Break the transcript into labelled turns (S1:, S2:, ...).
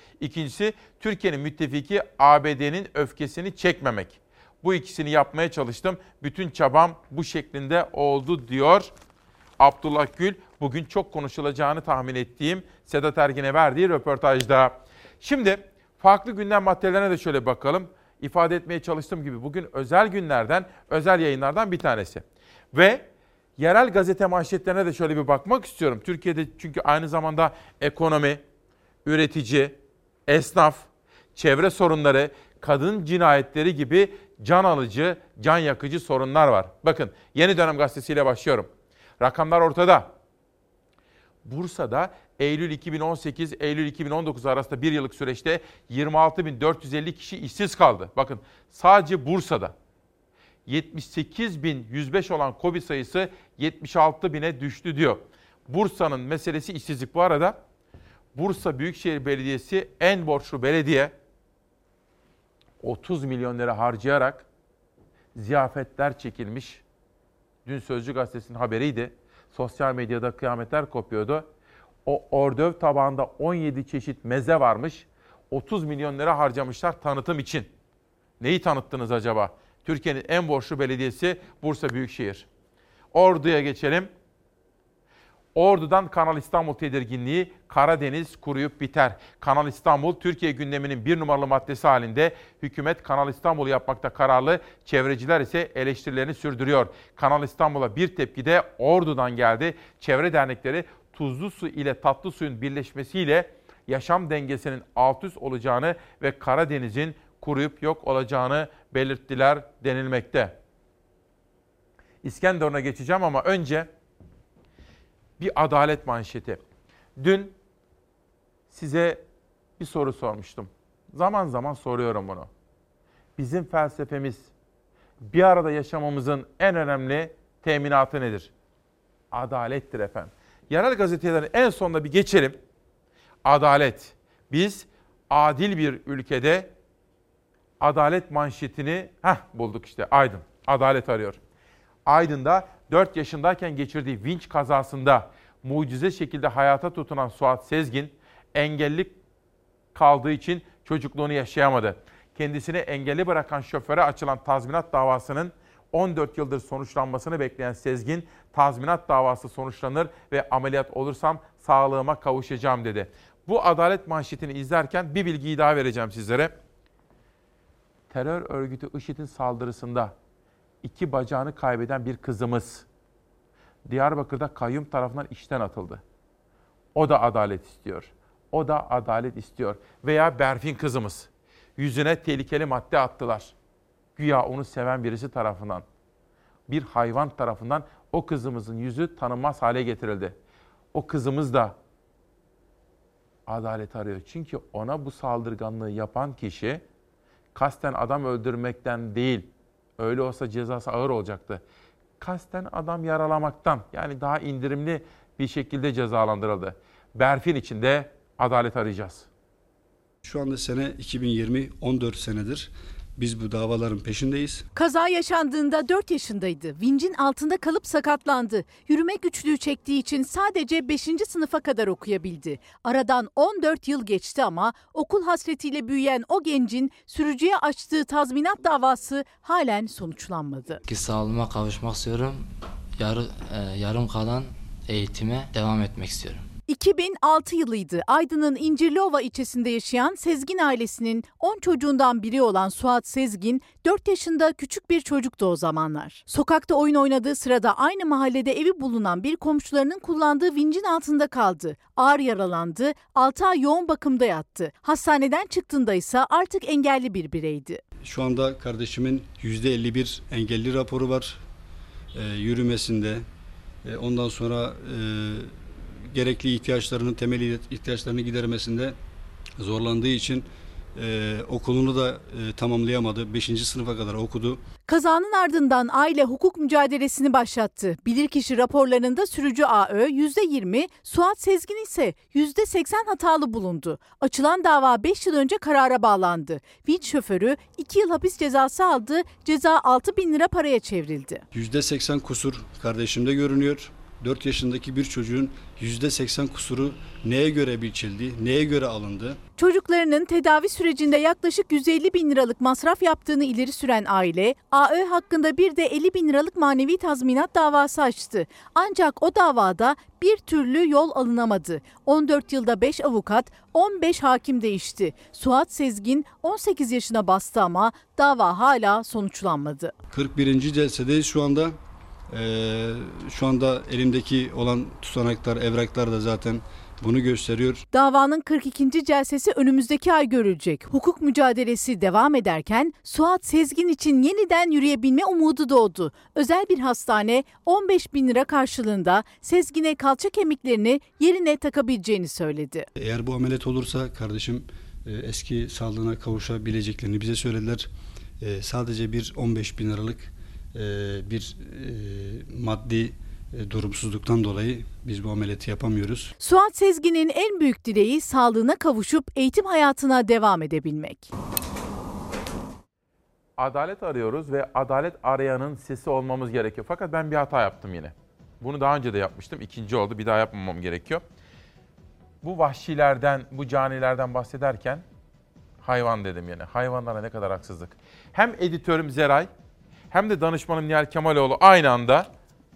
S1: İkincisi Türkiye'nin müttefiki ABD'nin öfkesini çekmemek. Bu ikisini yapmaya çalıştım. Bütün çabam bu şeklinde oldu diyor Abdullah Gül. Bugün çok konuşulacağını tahmin ettiğim Sedat Ergin'e verdiği röportajda. Şimdi farklı gündem maddelerine de şöyle bakalım. İfade etmeye çalıştığım gibi bugün özel günlerden, özel yayınlardan bir tanesi. Ve yerel gazete manşetlerine de şöyle bir bakmak istiyorum. Türkiye'de çünkü aynı zamanda ekonomi, üretici, esnaf, çevre sorunları, kadın cinayetleri gibi can alıcı, can yakıcı sorunlar var. Bakın Yeni Dönem Gazetesi'yle başlıyorum. Rakamlar ortada. Bursa'da Eylül 2018 Eylül 2019 arasında bir yıllık süreçte 26.450 kişi işsiz kaldı. Bakın sadece Bursa'da 78.105 olan Covid sayısı 76.000'e düştü diyor. Bursa'nın meselesi işsizlik. Bu arada Bursa Büyükşehir Belediyesi en borçlu belediye 30 milyon lira harcayarak ziyafetler çekilmiş. Dün Sözcü Gazetesi'nin haberiydi. Sosyal medyada kıyametler kopuyordu. O ordöv tabağında 17 çeşit meze varmış. 30 milyon lira harcamışlar tanıtım için. Neyi tanıttınız acaba? Türkiye'nin en borçlu belediyesi Bursa Büyükşehir. Ordu'ya geçelim. Ordu'dan Kanal İstanbul tedirginliği Karadeniz kuruyup biter. Kanal İstanbul Türkiye gündeminin bir numaralı maddesi halinde hükümet Kanal İstanbul yapmakta kararlı. Çevreciler ise eleştirilerini sürdürüyor. Kanal İstanbul'a bir tepki de Ordu'dan geldi. Çevre dernekleri tuzlu su ile tatlı suyun birleşmesiyle yaşam dengesinin alt üst olacağını ve Karadeniz'in kuruyup yok olacağını belirttiler denilmekte. İskenderun'a geçeceğim ama önce bir adalet manşeti. Dün size bir soru sormuştum. Zaman zaman soruyorum bunu. Bizim felsefemiz bir arada yaşamamızın en önemli teminatı nedir? Adalettir efendim. Yerel gazetelerin en sonunda bir geçelim. Adalet. Biz adil bir ülkede adalet manşetini heh, bulduk işte Aydın. Adalet arıyor. Aydın'da 4 yaşındayken geçirdiği vinç kazasında mucize şekilde hayata tutunan Suat Sezgin engelli kaldığı için çocukluğunu yaşayamadı. Kendisini engelli bırakan şoföre açılan tazminat davasının 14 yıldır sonuçlanmasını bekleyen Sezgin, tazminat davası sonuçlanır ve ameliyat olursam sağlığıma kavuşacağım dedi. Bu adalet manşetini izlerken bir bilgiyi daha vereceğim sizlere. Terör örgütü IŞİD'in saldırısında iki bacağını kaybeden bir kızımız Diyarbakır'da kayyum tarafından işten atıldı. O da adalet istiyor. O da adalet istiyor. Veya Berfin kızımız. Yüzüne tehlikeli madde attılar. Güya onu seven birisi tarafından. Bir hayvan tarafından o kızımızın yüzü tanınmaz hale getirildi. O kızımız da adalet arıyor. Çünkü ona bu saldırganlığı yapan kişi kasten adam öldürmekten değil, öyle olsa cezası ağır olacaktı. Kasten adam yaralamaktan yani daha indirimli bir şekilde cezalandırıldı. Berfin için de adalet arayacağız.
S2: Şu anda sene 2020, 14 senedir biz bu davaların peşindeyiz.
S3: Kaza yaşandığında 4 yaşındaydı. Vincin altında kalıp sakatlandı. Yürüme güçlüğü çektiği için sadece 5. sınıfa kadar okuyabildi. Aradan 14 yıl geçti ama okul hasretiyle büyüyen o gencin sürücüye açtığı tazminat davası halen sonuçlanmadı.
S4: Ki sağlığıma kavuşmak istiyorum. Yarı, e, yarım kalan eğitime devam etmek istiyorum.
S3: 2006 yılıydı. Aydın'ın İncirliova ilçesinde yaşayan Sezgin ailesinin 10 çocuğundan biri olan Suat Sezgin 4 yaşında küçük bir çocuktu o zamanlar. Sokakta oyun oynadığı sırada aynı mahallede evi bulunan bir komşularının kullandığı vincin altında kaldı. Ağır yaralandı, 6 ay yoğun bakımda yattı. Hastaneden çıktığında ise artık engelli bir bireydi.
S2: Şu anda kardeşimin %51 engelli raporu var. E, yürümesinde, e, ondan sonra e, gerekli ihtiyaçlarının, temel ihtiyaçlarını gidermesinde zorlandığı için e, okulunu da e, tamamlayamadı. 5. sınıfa kadar okudu.
S3: Kazanın ardından aile hukuk mücadelesini başlattı. Bilirkişi raporlarında sürücü AÖ %20, Suat Sezgin ise %80 hatalı bulundu. Açılan dava 5 yıl önce karara bağlandı. Vinç şoförü 2 yıl hapis cezası aldı, ceza 6 bin lira paraya çevrildi.
S2: %80 kusur kardeşimde görünüyor. 4 yaşındaki bir çocuğun %80 kusuru neye göre biçildi, neye göre alındı?
S3: Çocuklarının tedavi sürecinde yaklaşık 150 bin liralık masraf yaptığını ileri süren aile, AÖ hakkında bir de 50 bin liralık manevi tazminat davası açtı. Ancak o davada bir türlü yol alınamadı. 14 yılda 5 avukat, 15 hakim değişti. Suat Sezgin 18 yaşına bastı ama dava hala sonuçlanmadı.
S2: 41. celsedeyiz şu anda. Ee, şu anda elimdeki olan tutanaklar, evraklar da zaten bunu gösteriyor.
S3: Davanın 42. celsesi önümüzdeki ay görülecek. Hukuk mücadelesi devam ederken Suat Sezgin için yeniden yürüyebilme umudu doğdu. Özel bir hastane 15 bin lira karşılığında Sezgin'e kalça kemiklerini yerine takabileceğini söyledi.
S2: Eğer bu ameliyat olursa kardeşim e, eski sağlığına kavuşabileceklerini bize söylediler. E, sadece bir 15 bin liralık bir maddi durumsuzluktan dolayı biz bu ameliyatı yapamıyoruz.
S3: Suat Sezgin'in en büyük dileği sağlığına kavuşup eğitim hayatına devam edebilmek.
S1: Adalet arıyoruz ve adalet arayanın sesi olmamız gerekiyor. Fakat ben bir hata yaptım yine. Bunu daha önce de yapmıştım. İkinci oldu. Bir daha yapmamam gerekiyor. Bu vahşilerden, bu canilerden bahsederken hayvan dedim yine. Hayvanlara ne kadar haksızlık. Hem editörüm Zeray hem de danışmanım Nihal Kemaloğlu aynı anda